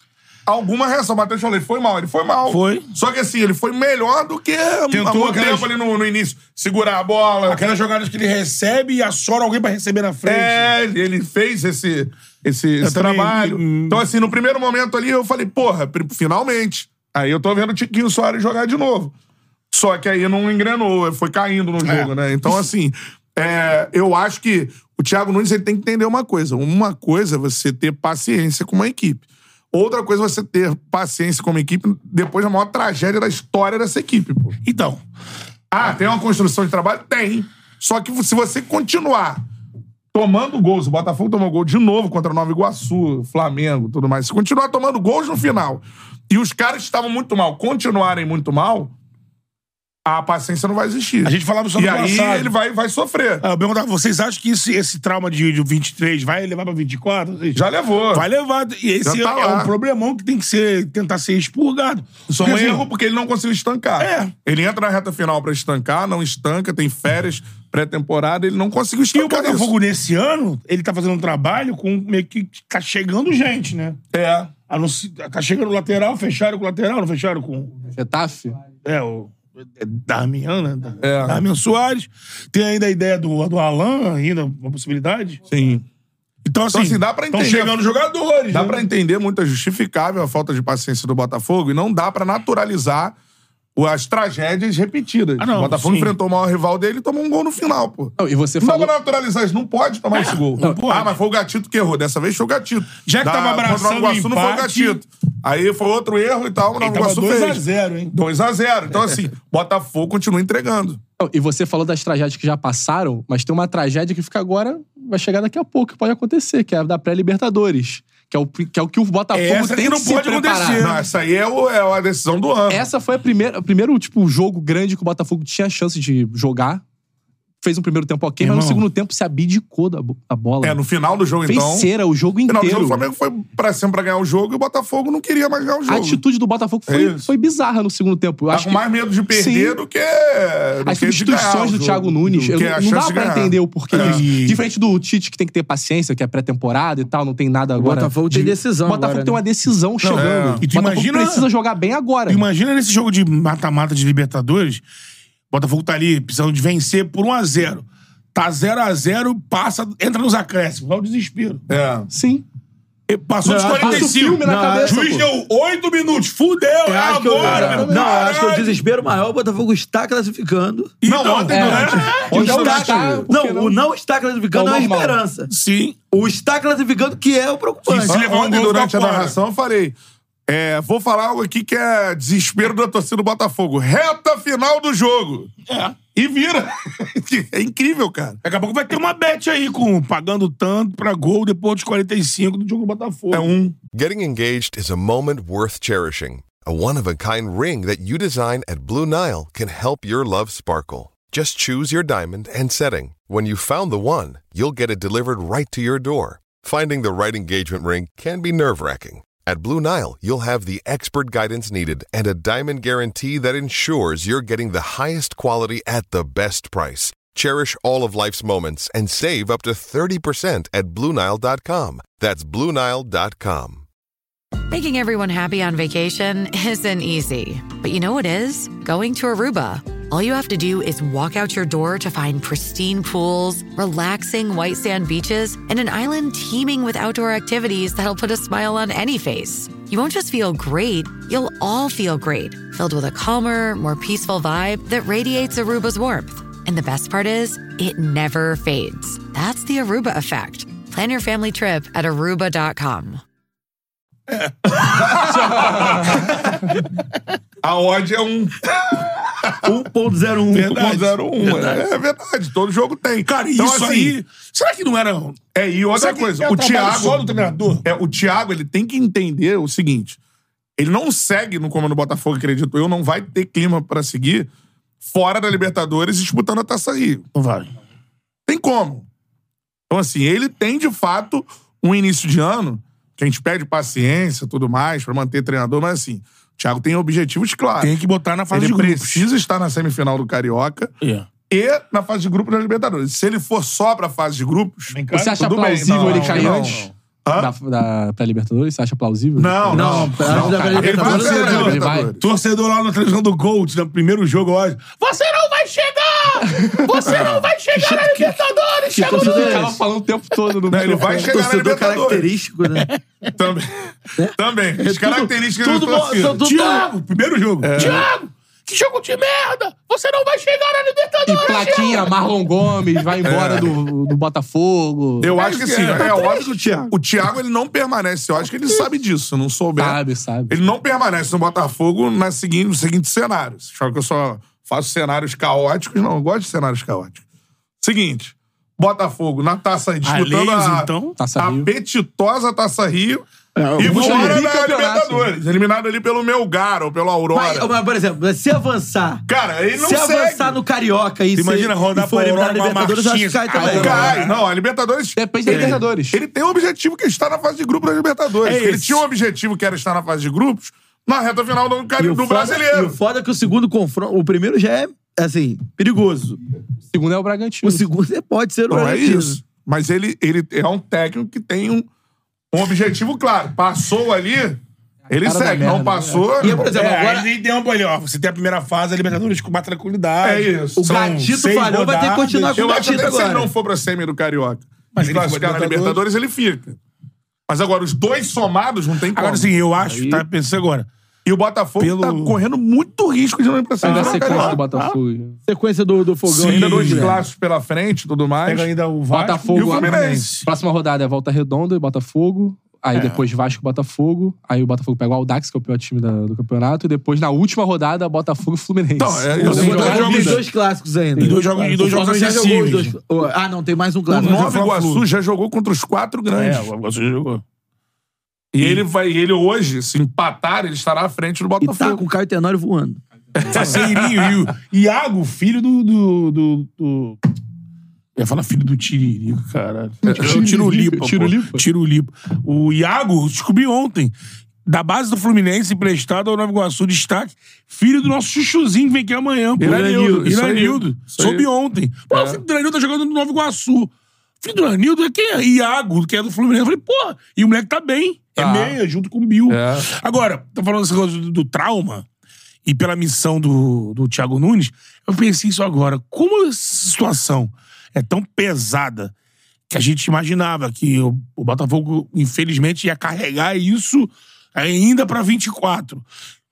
alguma reação. O Matheus falou, ele foi mal, ele foi mal. Foi. Só que assim, ele foi melhor do que há Tentou muito aquelas- tempo ali no, no início. Segurar a bola. é Aquelas jogadas que ele recebe e assora alguém pra receber na frente. É, ele ele fez esse, esse, esse também- trabalho. Hum. Então, assim, no primeiro momento ali, eu falei, porra, pri- finalmente. Aí eu tô vendo o Tiquinho Soares jogar de novo. Só que aí não engrenou, foi caindo no jogo, né? Então, assim, é, eu acho que o Thiago Nunes ele tem que entender uma coisa. Uma coisa é você ter paciência com uma equipe. Outra coisa é você ter paciência com uma equipe depois da maior tragédia da história dessa equipe, pô. Então, Ah, tem uma construção de trabalho? Tem. Só que se você continuar tomando gols, o Botafogo tomou gol de novo contra o Nova Iguaçu, Flamengo, tudo mais. Se continuar tomando gols no final e os caras estavam muito mal, continuarem muito mal, a paciência não vai existir. a gente falava sobre e o aí passado. ele vai, vai sofrer. Ah, Eu perguntava, vocês acham que esse, esse trauma de, de 23 vai levar pra 24? Vocês- Já levou. Vai levar. E esse Já tá é lá. um problemão que tem que ser, tentar ser expurgado. Só um Porque, assim, erro porque ele não conseguiu estancar. É. Ele entra na reta final pra estancar, não estanca, tem férias, pré-temporada, ele não conseguiu E o estancar. Botafogo, nesse ano, ele tá fazendo um trabalho com meio que tá chegando gente, né? isso. É. A não se- tá chegando o lateral, fecharam com o lateral, não fecharam com. Getafe? É, o. É Darmian, né? Da- É. Darmian Soares. Tem ainda a ideia do, do Alan, ainda, uma possibilidade. Sim. Então, assim, assim, dá pra tão entender. chegando jogadores. Dá né? pra entender muito, é justificável a falta de paciência do Botafogo e não dá pra naturalizar o- as tragédias repetidas. Ah, não, o Botafogo sim. enfrentou o maior rival dele e tomou um gol no final, pô. Não, e você Não dá falou... pra naturalizar isso, não pode tomar esse gol. não pode. Ah, mas foi o Gatito que errou. Dessa vez foi o Gatito. Já que tava contra o abraçando Nova Iguaçu, o não foi o empate. Gatito. Aí foi outro erro e tal, o Nova Ele tava Iguaçu 2x0, fez. hein? 2x0. Então, assim, Botafogo continua entregando. Não, E você falou das tragédias que já passaram, mas tem uma tragédia que fica agora, vai chegar daqui a pouco, que pode acontecer, que é a da pré-Libertadores. Que é, o, pri- que é o que o Botafogo Essa tem que não se pode preparar. acontecer. Não, essa aí é, o- é a decisão do ano. Essa foi a primeira, o primeiro tipo, jogo grande que o Botafogo tinha chance de jogar. fez um primeiro tempo ok, Meu mas no irmão. segundo tempo se abdicou da bo- a bola. É, no final do jogo, fez então. cera o jogo no inteiro. final do jogo, o Flamengo foi pra cima pra ganhar o jogo e o Botafogo não queria mais ganhar o jogo. A atitude do Botafogo É foi, isso. foi bizarra no segundo tempo. Eu Tá acho com que- mais medo de perder Sim. do que. do As que de ganhar substituições o do jogo, Thiago Nunes, do eu que não- a não chance dá de pra ganhar. entender o porquê. É. disso. Diferente do Tite, que tem que ter paciência, que é pré-temporada e tal, não tem nada agora. Botafogo tem decisão Botafogo agora, tem né? uma decisão chegando. é. E tu Botafogo imagina- precisa jogar bem agora. Tu Imagina nesse jogo de mata-mata de Libertadores, Botafogo tá ali precisando de vencer por 1x0. Tá 0x0, passa, entra nos acréscimos. Vai o desespero. É. Sim. E passou dos Não, passa o 45. filme na cabeça, Juiz pô. deu 8 minutos. Fudeu, é Eu acho que eu- agora. meu não, eu acho que o caralho. desespero maior, é o Botafogo está classificando. Então, Não, ontem é. não, né? O não está- está, por não, que não? o não está classificando É o é a normal. esperança. Sim. O está classificando que é o preocupante. Isso. Se levar um Ontem, gol, durante tá a fora. narração, eu falei. é, vou falar algo aqui que é desespero da torcida do Botafogo. Reta final do jogo. É. E vira. é incrível, cara. Daqui a pouco vai ter uma bet aí com pagando tanto pra gol depois dos 45 do jogo do Botafogo. É um. Getting engaged is a moment worth cherishing. A one of a kind ring that you design at Blue Nile can help your love sparkle. Just choose your diamond and setting. When you've found the one, you'll get it delivered right to your door. Finding the right engagement ring can be nerve wracking. At Blue Nile, you'll have the expert guidance needed and a diamond guarantee that ensures you're getting the highest quality at the best price. Cherish all of life's moments and save up to 30% at BlueNile.com. That's BlueNile.com. Making everyone happy on vacation isn't easy, but you know what is? Going to Aruba. All you have to do is walk out your door to find pristine pools, relaxing white sand beaches, and an island teeming with outdoor activities that'll put a smile on any face. You won't just feel great, you'll all feel great, filled with a calmer, more peaceful vibe that radiates Aruba's warmth. And the best part is, it never fades. That's the Aruba effect. Plan your family trip at aruba.com. A odd é um. 1.01. Verdade. 1.01. É, é verdade, todo jogo tem. Cara, e Então, isso assim, aí. Será que não era. um? É, e outra Será que coisa, é o trabalho só Thiago. do treinador? É, o Thiago, ele tem que entender o seguinte: ele não segue no comando do Botafogo, acredito eu, não vai ter clima pra seguir fora da Libertadores disputando a Taça Rio. Não vai. Tem como. Então, assim, ele tem de fato um início de ano que a gente pede paciência e tudo mais pra manter treinador, mas assim, o Thiago tem objetivos claros. Tem que botar na fase ele de grupos. precisa estar na semifinal do Carioca É. e na fase de grupos da Libertadores. Se ele for só pra fase de grupos, Vem cá. Você acha Tudo bem, plausível não, ele cair não. antes Hã? da, da pré-Libertadores? Você acha plausível? Não, não. Não, pra- não, da cara. Ele vai Libertadores, ser ele da vai. Libertadores. Torcedor lá na televisão do Gold, no primeiro jogo, olha. Você não vai chegar! Você não vai chegar na Libertadores! é Que Chega torcedor é no Ficava esse? falando o tempo todo no Não, ele vai microfone. chegar na Torcedor Libertadores. característico, né? Também. Também. As É tudo- características É. tudo da bom- torcida. tudo- Thiago, primeiro jogo. Thiago, que jogo de merda! Você não vai chegar na Libertadores! E plaquinha, Marlon Gomes, vai embora do, do Botafogo. É. Eu acho que assim, é óbvio que o Thiago. Thiago, o Thiago ele não permanece. Eu acho que ele sabe disso. Se não souber, Sabe, sabe. ele não permanece no Botafogo na seguinte, no seguinte cenário. Vocês acham que eu só faço cenários caóticos? Não, eu gosto de cenários caóticos. Seguinte, Botafogo na Taça disputando Ah, Leis, a, então? Taça a Rio. apetitosa Taça Rio e vou fora chamar da bicampeonato. Libertadores. Eliminado ali pelo Melgar ou pelo Mas, Aurora. mas, por exemplo, se avançar. Cara, ele não se segue. avançar no Carioca e se- Imagina rodar e for pra eliminar a Europa, Libertadores, eu acho que cai Martins, também. Cai. Não, a Libertadores. Depende da ele- Libertadores. Ele tem um objetivo que é estar na fase de grupos da Libertadores. É ele esse. tinha um objetivo que era estar na fase de grupos na reta final do, Cari- E o do foda- E o brasileiro. foda é que o segundo confronto. O primeiro já é, assim, perigoso. O segundo é o Bragantino. O segundo é- pode ser o Não é Bragantino. isso. Mas ele, ele é um técnico que tem um, um objetivo claro. Passou ali, ele cara da segue. merda, né? Não passou. E, por exemplo, É, agora. agora... ele deu pra ele, ó. Você tem a primeira fase, a Libertadores com uma tranquilidade. É isso. O São Gatito seis falhou, vai ter que continuar rodadas. com o eu acho Gatito até que se ele agora. não for pra semi do Carioca Mas mas ele classificar na foi Libertadores, Libertadores. ele fica. Mas agora, os dois somados não tem como. Agora sim, eu acho, tá? Pensei agora. E o Botafogo Pelo- tá correndo muito risco de não ir pra Ainda semi a do sequência do Carioca. Botafogo. Sequência do, do Fogão. Sim, ainda dois né? clássicos pela frente e tudo mais. Pega ainda o e Vasco. o Botafogo. Fluminense. É. Próxima rodada é Volta Redonda e Botafogo. Aí depois Vasco e Botafogo. Aí o Botafogo pega o Aldax, que é o pior time da- do campeonato. E depois, na última rodada, Botafogo e Fluminense. Então, é, Ou eu seja, lembro jogar dois Tem jogos. dois, clássicos ainda. E dois jogos- e dois O jogos Flamengo já jogou os acessíveis. dois- Ah, não, tem mais um O clássico. Nova Fla-Flu. Iguaçu já jogou contra os quatro grandes. você jogou. E ele vai, ele hoje, se empatar, ele estará à frente do E tá com Botafogo. o Caio Tá Tenório voando. Faceirinho. E o Iago, filho do, do, do, do Eu ia falar filho do Tiririca, caralho. É o Tirulipa. Tirulipa? pô. Tirulipa. O Iago descobri ontem. Da base do Fluminense, emprestado ao Nova Iguaçu, destaque. Filho do nosso chuchuzinho que vem aqui amanhã. pô. Iranildo, isso aí. Iranildo. Isso aí. Soube ontem. Pô, o filho do Iranildo tá jogando no Nova Iguaçu. Filho do Iranildo é quem é? Iago, que é do Fluminense. Eu falei, pô, e o moleque tá bem. É Tá. meia, junto com o Bill. É, Agora, tá falando essa coisa do, do trauma e pela missão do, do Thiago Nunes, eu pensei isso agora. Como essa situação é tão pesada que a gente imaginava que o, o Botafogo, infelizmente, ia carregar isso ainda pra 24.